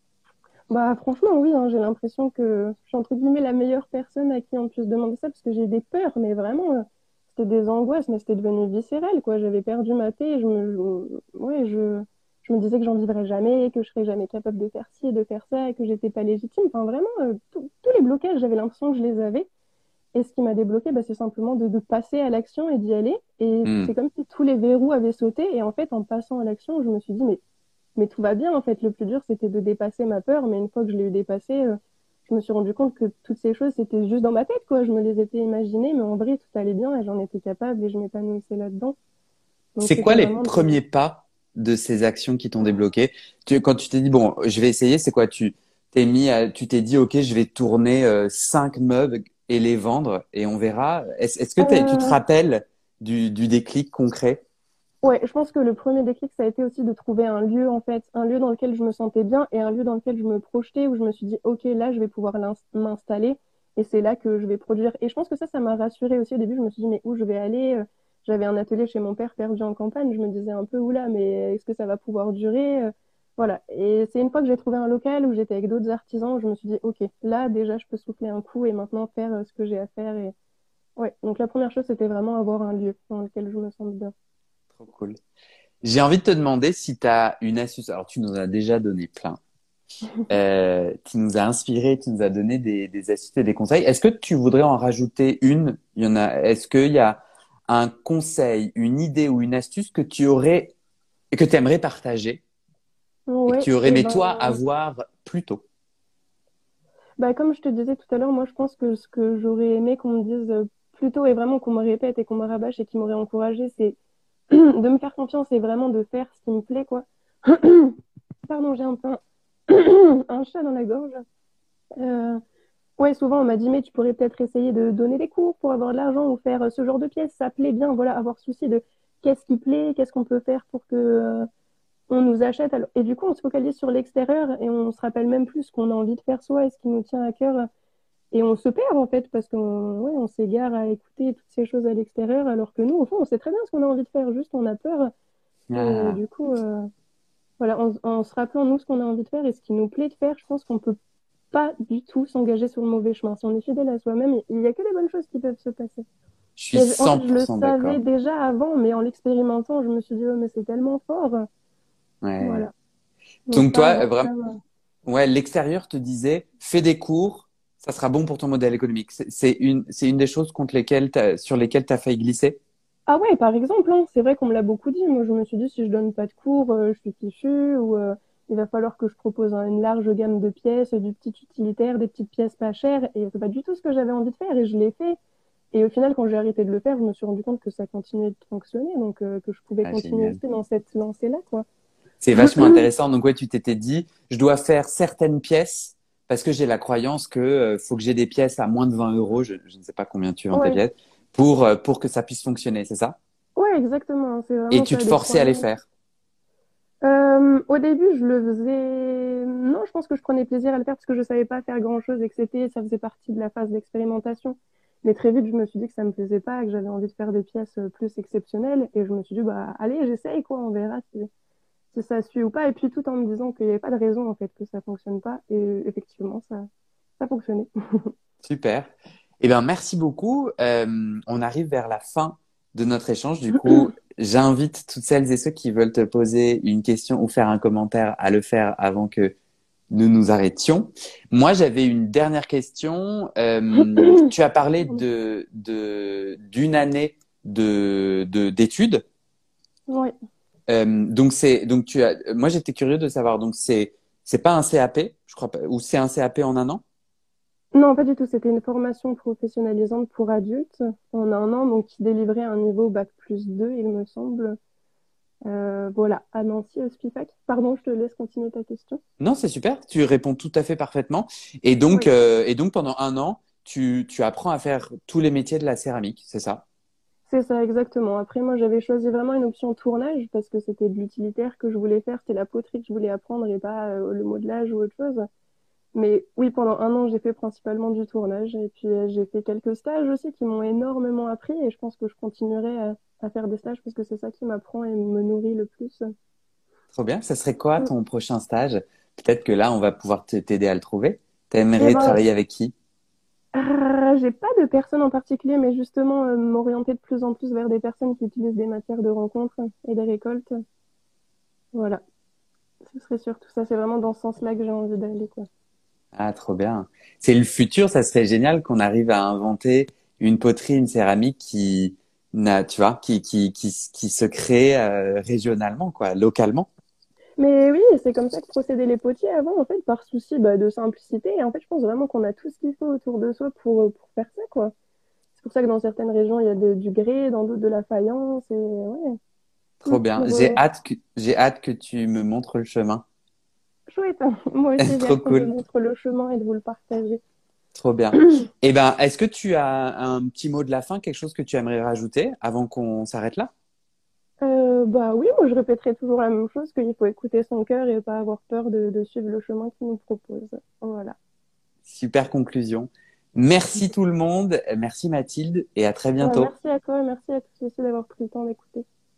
Bah franchement oui, hein, j'ai l'impression que je suis entre guillemets la meilleure personne à qui on puisse demander ça parce que j'ai des peurs, mais vraiment euh, c'était des angoisses, mais c'était devenu viscéral quoi. J'avais perdu ma paix, je me, ouais, je, je me disais que j'en vivrais jamais, que je serais jamais capable de faire ci et de faire ça, et que j'étais pas légitime. Enfin vraiment, tous les blocages, j'avais l'impression que je les avais. Et ce qui m'a débloqué, bah, c'est simplement de, de, passer à l'action et d'y aller. Et hmm. c'est comme si tous les verrous avaient sauté. Et en fait, en passant à l'action, je me suis dit, mais, mais tout va bien. En fait, le plus dur, c'était de dépasser ma peur. Mais une fois que je l'ai eu dépassée, euh, je me suis rendu compte que toutes ces choses, c'était juste dans ma tête, quoi. Je me les étais imaginées, mais en vrai, tout allait bien et j'en étais capable et je m'épanouissais là-dedans. C'est quoi les premiers pas de ces actions qui t'ont débloqué? Tu, Quand tu t'es dit, bon, je vais essayer, c'est quoi? Tu t'es mis à, tu t'es dit, ok, je vais tourner euh, cinq meubles et les vendre et on verra. Est-ce que tu te euh. rappelles du, du, déclic concret? Ouais, je pense que le premier déclic, ça a été aussi de trouver un lieu, en fait, un lieu dans lequel je me sentais bien et un lieu dans lequel je me projetais, où je me suis dit, OK, là, je vais pouvoir m'installer et c'est là que je vais produire. Et je pense que ça, ça m'a rassurée aussi au début. Je me suis dit, mais où je vais aller? J'avais un atelier chez mon père perdu en campagne. Je me disais un peu, oula, mais est-ce que ça va pouvoir durer? Voilà. Et c'est une fois que j'ai trouvé un local où j'étais avec d'autres artisans, je me suis dit, OK, là, déjà, je peux souffler un coup et maintenant faire euh, ce que j'ai à faire. Et... Ouais. Donc, la première chose, c'était vraiment avoir un lieu dans lequel je me sens bien. Trop cool. J'ai envie de te demander si tu as une astuce. Alors, tu nous as déjà donné plein. Euh, tu nous as inspiré, tu nous as donné des, des astuces et des conseils. Est-ce que tu voudrais en rajouter une? Il y en a. Est-ce qu'il y a un conseil, une idée ou une astuce que tu aurais que tu aimerais partager? Ouais, que tu aurais aimé ben, toi avoir plus tôt bah, comme je te disais tout à l'heure, moi je pense que ce que j'aurais aimé qu'on me dise euh, plus tôt et vraiment qu'on me répète et qu'on me rabâche et qui m'aurait encouragé, c'est de me faire confiance et vraiment de faire ce qui me plaît, quoi. Pardon, j'ai un un, chat dans la gorge. Euh, ouais, souvent on m'a dit, mais tu pourrais peut-être essayer de donner des cours pour avoir de l'argent ou faire euh, ce genre de pièces, ça plaît bien, voilà, avoir souci de qu'est-ce qui plaît, qu'est-ce qu'on peut faire pour que on nous achète. Alors- Et du coup, on se focalise sur l'extérieur et on se rappelle même plus ce qu'on a envie de faire soi et ce qui nous tient à cœur. Et on se perd en fait parce qu'on ouais, on s'égare à écouter toutes ces choses à l'extérieur alors que nous, au fond, on sait très bien ce qu'on a envie de faire, juste on a peur. Et Ah, du coup, euh, voilà, en, en se rappelant nous ce qu'on a envie de faire et ce qui nous plaît de faire, je pense qu'on peut pas du tout s'engager sur le mauvais chemin. Si on est fidèle à soi-même, il n'y a que des bonnes choses qui peuvent se passer. Je suis je, en fait, je le 100% d'accord. savais déjà avant, mais en l'expérimentant, je me suis dit, oh, mais c'est tellement fort. Ouais. Voilà. Donc toi, euh, vraiment, vraiment. ouais, l'extérieur te disait, fais des cours, ça sera bon pour ton modèle économique. C'est une, c'est une des choses contre lesquelles sur lesquelles tu as failli glisser? Ah ouais, par exemple, hein, c'est vrai qu'on me l'a beaucoup dit. Moi, je me suis dit, si je donne pas de cours, euh, je suis fichue, ou euh, il va falloir que je propose un- une large gamme de pièces, du petit utilitaire, des petites pièces pas chères, et c'est pas du tout ce que j'avais envie de faire, et je l'ai fait. Et au final, quand j'ai arrêté de le faire, je me suis rendu compte que ça continuait de fonctionner, donc euh, que je pouvais Ah, continuer dans cette lancée-là, quoi. C'est vachement intéressant. Donc ouais, tu t'étais dit, je dois faire certaines pièces parce que j'ai la croyance que euh, faut que j'ai des pièces à moins de 20 euros, je, je ne sais pas combien tu vends tes Ouais, pièces, pour, euh, pour que ça puisse fonctionner, c'est ça? ouais, exactement. Et tu te forçais à les faire? Euh, au début, je le faisais. Non, je pense que je prenais plaisir à le faire parce que je savais pas faire grand-chose et que c'était, ça faisait partie de la phase d'expérimentation. Mais très vite, je me suis dit que ça me plaisait pas, que j'avais envie de faire des pièces plus exceptionnelles. Et je me suis dit, bah, allez, j'essaye, quoi, on verra si, si ça suit ou pas. Et puis, tout en me disant qu'il n'y avait pas de raison, en fait, que ça fonctionne pas. Et effectivement, ça, ça fonctionnait. Super. Eh bien, merci beaucoup. Euh, on arrive vers la fin de notre échange. Du coup, j'invite toutes celles et ceux qui veulent te poser une question ou faire un commentaire à le faire avant que nous nous arrêtions. Moi, j'avais une dernière question. Euh, tu as parlé de, de, d'une année de, de, d'études. Euh, donc c'est, donc tu as, moi j'étais curieux de savoir. Donc c'est, c'est pas un CAP, je crois pas, ou c'est un CAP en un an? Non, pas du tout. C'était une formation professionnalisante pour adultes en un an, donc qui délivrait un niveau bac plus 2, il me semble. Euh, voilà, à Nancy, au SPIFAC. Pardon, je te laisse continuer ta question. Non, c'est super. Tu réponds tout à fait parfaitement. Et donc, Oui, euh, et donc pendant un an, tu, tu apprends à faire tous les métiers de la céramique, c'est ça? C'est ça, exactement. Après, moi, j'avais choisi vraiment une option tournage parce que c'était de l'utilitaire que je voulais faire. C'était la poterie que je voulais apprendre et pas euh, le modelage ou autre chose. Mais oui, pendant un an, j'ai fait principalement du tournage et puis euh, j'ai fait quelques stages aussi qui m'ont énormément appris et je pense que je continuerai à, à faire des stages parce que c'est ça qui m'apprend et me nourrit le plus. Trop bien. Ça serait quoi Mm. ton prochain stage? Peut-être que là, on va pouvoir te- t'aider à le trouver. Eh T'aimerais ben, travailler avec qui? Euh, j'ai pas de personne en particulier, mais justement euh, m'orienter de plus en plus vers des personnes qui utilisent des matières de rencontre et des récoltes. Voilà, ce serait surtout ça. C'est vraiment dans ce sens-là que j'ai envie d'aller, quoi. Ah, trop bien. C'est le futur. Ça serait génial qu'on arrive à inventer une poterie, une céramique qui n'a, tu vois, qui, qui, qui, se crée euh, régionalement, quoi, localement. Mais oui, c'est comme ça que procédaient les potiers avant, en fait, par souci bah, de simplicité. Et en fait, je pense vraiment qu'on a tout ce qu'il faut autour de soi pour, pour faire ça, quoi. C'est pour ça que dans certaines régions, il y a de- du grès, dans d'autres de la faïence. Et ouais, Trop bien. J'ai euh, hâte que, j'ai hâte que tu me montres le chemin. chouette. Moi aussi, j'ai hâte me cool. montre le chemin et de vous le partager. Trop bien. Eh ben, est-ce que tu as un petit mot de la fin, quelque chose que tu aimerais rajouter avant qu'on s'arrête là? Euh, bah oui, moi je répéterai toujours la même chose, qu'il faut écouter son cœur et pas avoir peur de, de suivre le chemin qu'il nous propose. Voilà. Super conclusion. Merci tout le monde. Merci Mathilde et à très Ouais, bientôt. merci à toi, merci à tous aussi d'avoir pris le temps d'écouter.